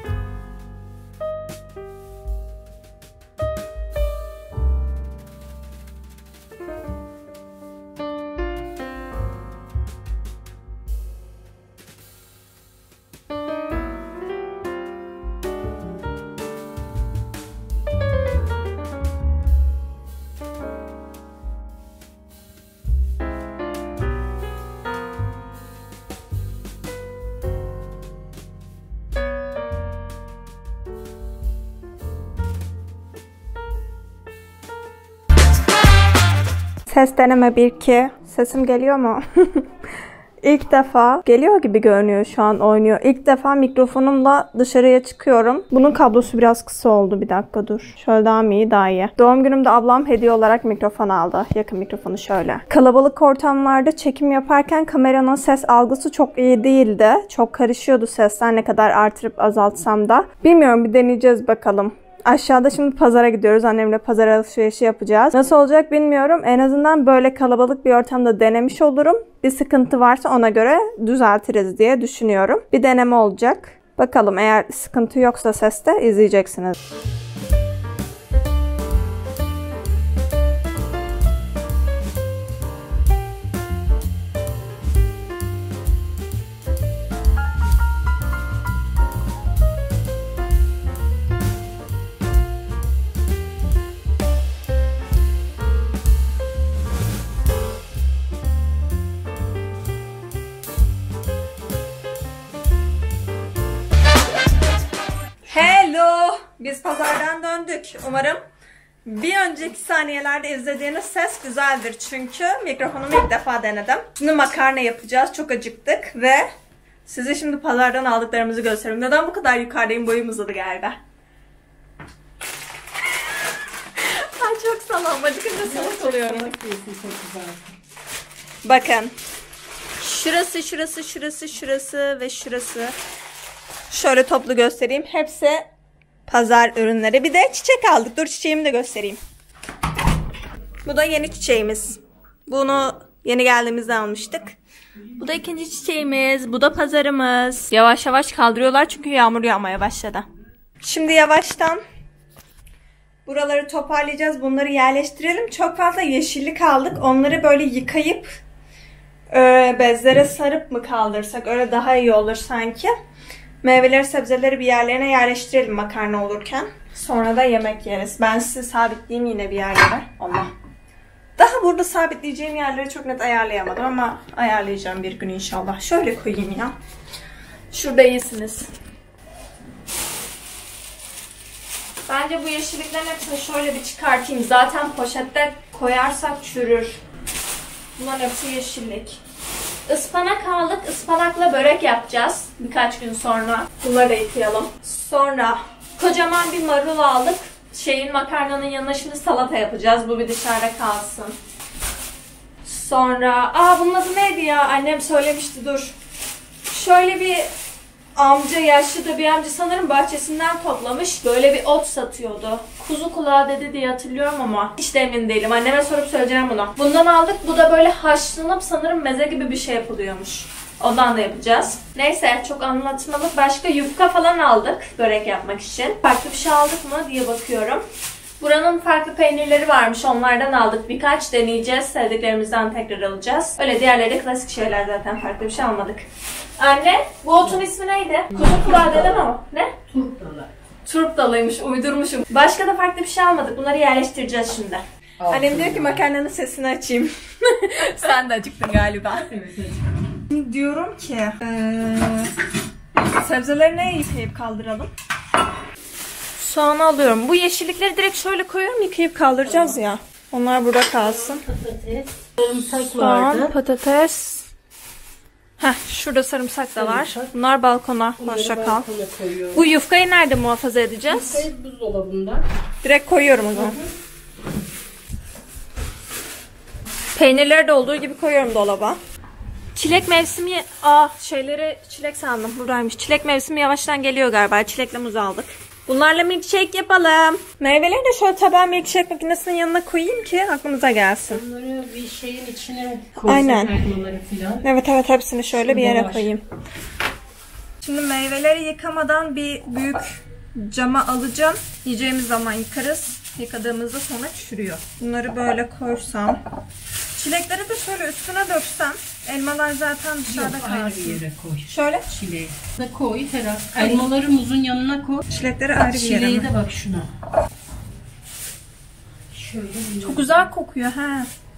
Ses deneme 1 2. Sesim geliyor mu? İlk defa geliyor gibi görünüyor şu an oynuyor. İlk defa mikrofonumla dışarıya çıkıyorum. Bunun kablosu biraz kısa oldu. Bir dakika dur. Şöyle daha iyi? Daha iyi. Doğum günümde ablam hediye olarak mikrofon aldı. Yakın mikrofonu şöyle. Kalabalık ortamlarda çekim yaparken kameranın ses algısı çok iyi değildi. Çok karışıyordu sesler ne kadar artırıp azaltsam da. Bilmiyorum bir deneyeceğiz bakalım. Aşağıda şimdi pazara gidiyoruz. Annemle pazar alışverişi yapacağız. Nasıl olacak bilmiyorum. En azından böyle kalabalık bir ortamda denemiş olurum. Bir sıkıntı varsa ona göre düzeltiriz diye düşünüyorum. Bir deneme olacak. Bakalım eğer sıkıntı yoksa seste izleyeceksiniz. Biz pazardan döndük. Umarım bir önceki saniyelerde izlediğiniz ses güzeldir. Çünkü mikrofonumu ilk defa denedim. Şimdi makarna yapacağız. Çok acıktık ve size şimdi pazardan aldıklarımızı göstereyim. Neden bu kadar yukarıdayım? Boyum uzadı galiba. Ay çok salam. Acıkınca salak oluyorum. Bakın. Şurası, şurası, şurası, şurası ve şurası. Şöyle toplu göstereyim. Hepsi pazar ürünleri. Bir de çiçek aldık. Dur çiçeğimi de göstereyim. Bu da yeni çiçeğimiz. Bunu yeni geldiğimizde almıştık. Bu da ikinci çiçeğimiz. Bu da pazarımız. Yavaş yavaş kaldırıyorlar çünkü yağmur yağmaya başladı. Şimdi yavaştan buraları toparlayacağız. Bunları yerleştirelim. Çok fazla yeşillik aldık. Onları böyle yıkayıp e, bezlere sarıp mı kaldırsak öyle daha iyi olur sanki. Meyveleri, sebzeleri bir yerlerine yerleştirelim makarna olurken. Sonra da yemek yeriz. Ben sizi sabitleyeyim yine bir yerlere. Allah. Daha burada sabitleyeceğim yerleri çok net ayarlayamadım ama ayarlayacağım bir gün inşallah. Şöyle koyayım ya. Şurada iyisiniz. Bence bu yeşilliklerin hepsini şöyle bir çıkartayım. Zaten poşette koyarsak çürür. Bunların hepsi yeşillik. Ispanak aldık. Ispanakla börek yapacağız birkaç gün sonra. Bunları da yıkayalım. Sonra kocaman bir marul aldık. Şeyin makarnanın yanına şimdi salata yapacağız. Bu bir dışarıda kalsın. Sonra, aa bunun adı neydi ya? Annem söylemişti dur. Şöyle bir amca, yaşlı da bir amca sanırım bahçesinden toplamış. Böyle bir ot satıyordu. Kuzu kulağı dedi diye hatırlıyorum ama hiç de emin değilim. Anneme sorup söyleyeceğim bunu. Bundan aldık. Bu da böyle haşlanıp sanırım meze gibi bir şey yapılıyormuş. Ondan da yapacağız. Neyse çok anlatmalık. Başka yufka falan aldık börek yapmak için. Farklı bir şey aldık mı diye bakıyorum. Buranın farklı peynirleri varmış. Onlardan aldık. Birkaç deneyeceğiz. Sevdiklerimizden tekrar alacağız. Öyle diğerleri de klasik şeyler zaten. Farklı bir şey almadık. Anne, bu otun ismi neydi? Kuzu kulağı dedim ama. Ne? Turp dalı. Turp dalıymış. Uydurmuşum. Başka da farklı bir şey almadık. Bunları yerleştireceğiz şimdi. Annem diyor ki makarnanın sesini açayım. Sen de acıktın galiba. Şimdi diyorum ki eee sebzeleri neye yıkayıp kaldıralım? Soğanı alıyorum. Bu yeşillikleri direkt şöyle koyuyorum yıkayıp kaldıracağız ya. Onlar burada kalsın. Patates. Sarımsak Soğan, vardı. patates. Heh, şurada sarımsak da var. Sarımsak. Bunlar balkona. Hoşça kal. Bu yufkayı nerede muhafaza edeceğiz? Sayı buzdolabında. Direkt koyuyorum o zaman. Peynirleri de olduğu gibi koyuyorum dolaba. Çilek mevsimi... Aa şeyleri çilek sandım. Buradaymış. Çilek mevsimi yavaştan geliyor galiba. Çilekle muz aldık. Bunlarla milkshake yapalım. Meyveleri de şöyle tabağa milkshake makinesinin yanına koyayım ki aklımıza gelsin. Bunları bir şeyin içine koysak Aynen. falan. Evet evet hepsini şöyle bir Şurada yere var. koyayım. Şimdi meyveleri yıkamadan bir büyük cama alacağım. Yiyeceğimiz zaman yıkarız. Yıkadığımızda sonra çürüyor. Bunları böyle koysam. Çilekleri de şöyle üstüne döksem. Elmalar zaten dışarıda Yok, ayrı bir kalsın. yere koy. Şöyle Çileği. Da koy Ferhat. Elmaları muzun yanına koy. çilekleri ayrı bir yere. Çileği mi? de bak şuna. Şöyle Çok güzel kokuyor ha.